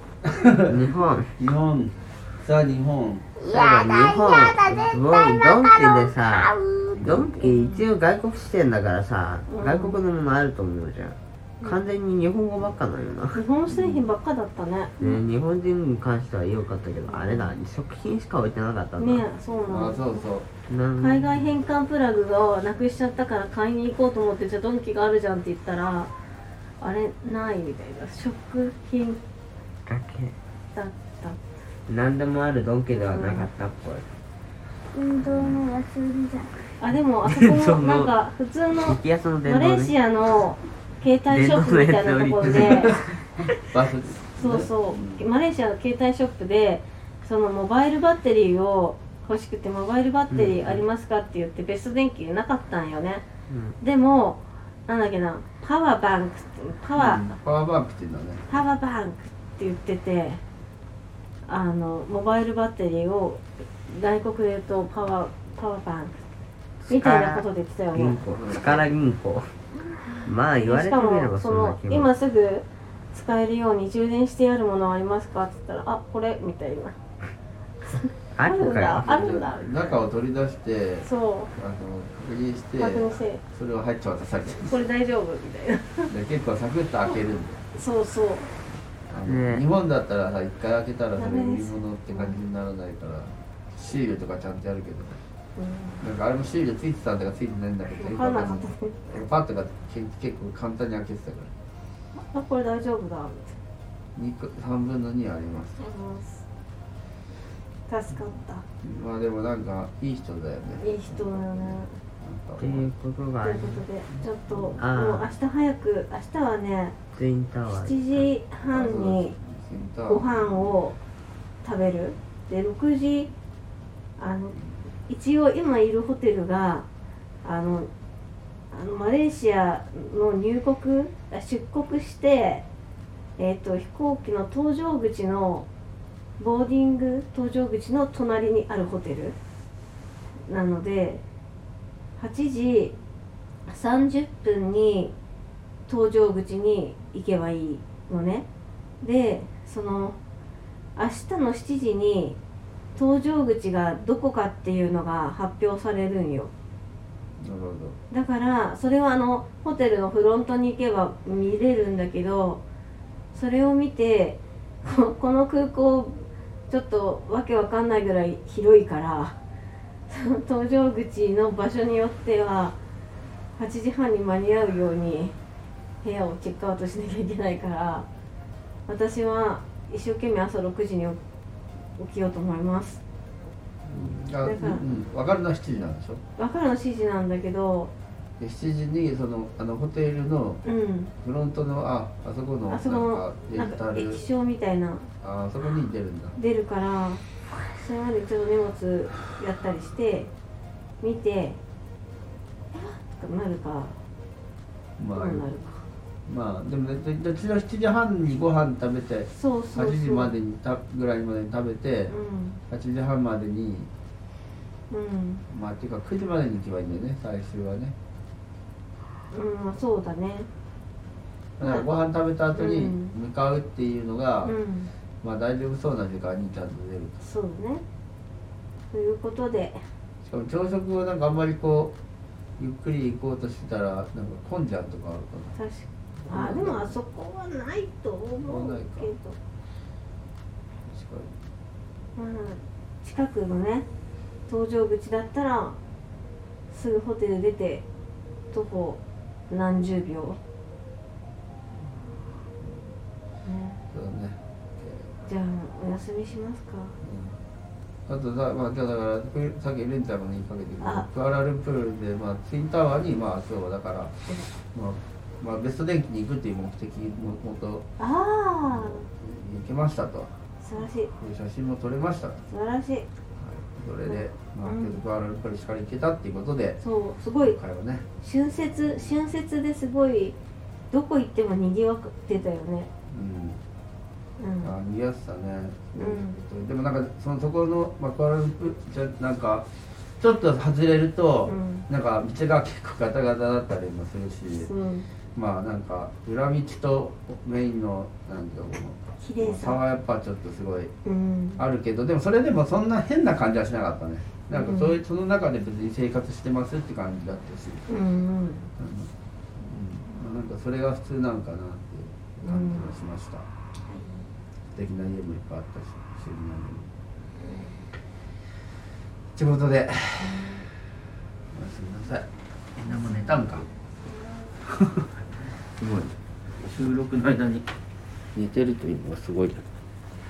日本日本ザ日本そういえば日本ドンキでさドンキ一応外国支店だからさ外国のものあると思うじゃん完全に日本語ばっかなのよな日本製品ばっかだったねね、日本人に関しては良かったけどあれだ食品しか置いてなかったんだ、ねそうなあのそうそうなん海外変換プラグがなくしちゃったから買いに行こうと思ってじゃあドンキがあるじゃんって言ったらあれないみたいな食品だだったけ何でもあるドンキではなかったっぽい、運動の安売りじゃんあでもあそこ そものなんか普通の激安の電マ動レねーシアの携帯ショップみたいなところでバスそうそうマレーシアの携帯ショップでそのモバイルバッテリーを欲しくてモバイルバッテリーありますかって言ってベスト電気なかったんよねうんでもなんだっけなパワーバンクってパワー、うんパワーバンクっていうんだねパワーバンクって言っててあのモバイルバッテリーを外国で言うとパワーパワーバンクみたいなことで言ってたよ銀ね行力銀行まあ言われしてかみればもそそんなの気も今すぐ使えるように充電してあるものはありますかって言ったら「あこれ」みたいなあるかよあるんだ中を取り出してそあの確認してう確認してそれを入っちゃ渡されて「これ大丈夫」みたいなで結構サクッと開けるんだよそうそうあのね日本だったらさ一回開けたらそれダ売メでりす物って感じにならないからシールとかちゃんとやるけどねなんかあれもシールついてたんだかついてないんだけど分からなかったねなんかパッとかけ結構簡単に開けてたから「あこれ大丈夫だ」み二たいな個三分の二あります助かっまあでもなんかいい人だよねたいい人だよねっていうことがとあいうることでちょっともうあー明日早く明日はねツインタワー7時半にご飯を食べるで6時あの一応今いるホテルがあのあのマレーシアの入国あ出国して、えー、と飛行機の搭乗口のボーディング搭乗口の隣にあるホテルなので8時30分に搭乗口に行けばいいのねでその明日の7時に搭乗口がどこかっていうのが発表されるんよなるほどだからそれはあのホテルのフロントに行けば見れるんだけどそれを見てここの空港ちょっとわけわかんないぐらい広いからその搭乗口の場所によっては8時半に間に合うように部屋をチェックアウトしなきゃいけないから私は一生懸命朝6時に起きようと思いますあだからうん、分かるのは7時なんでしょわかるの指示なんだけどで7時にそのあのホテルのうんフロントのああそこのなあんそこのかデなんジタかル液晶みたいなああそこに出るんだ出るからそれまでちょっと荷物やったりして見てえっとかなるかどうまなあるかまあでもねどどちら7時半にご飯食べてそうそうそう8時までにたぐらいまでに食べてう8時半までにんうんまあっていうか9時までに行けばいいんだよね最終はねうんまあそうだねだからご飯食べた後にうん向かうっていうのが、うんまあ大丈夫そうな時間にちゃんと出るそうねということでしかも朝食をなんかあんまりこうゆっくり行こうとしてたらなんか混んじゃうとかあるか確かあでもあそこはないと思うけどな確かうん、近くのね搭乗口だったらすぐホテル出て徒歩何十秒、にね、そうだね、じゃあお休みしますかうん、あとだまあ今日だからふさっきレンちゃんも言いかけてあクアラルンプールでまあツインタワーにまあ今日はだからまあ、まあ、ベスト電機に行くっていう目的のもとああ行けましたと素晴らしい写真も撮れましたと、はい、素晴らしいそれで、まあ、うん今日クアラルンプールしっかり行けたっていうことでそうすごい今回はね春節春節ですごいどこ行ってもにぎわってたよねうんうんあ見やすさね、うでもなんかそのそこの、まあ、クアラルンプじゃなんかちょっと外れると、うんなんか道が結構ガタガタだったりもするし、うんまあなんか裏道とメインのなんていうの綺麗差さはやっぱちょっとすごいうんあるけどでもそれでもそんな変な感じはしなかったねなんかそういう、その中で別に生活してますって感じだったし、うんうんうんうん、なんかそれが普通なんかなっていう感じがしました、素敵な家もいっぱいあったし不思議な家もってことでおやすみなさいみんなも寝たんかすごい収録の間に寝てるというのがすごいお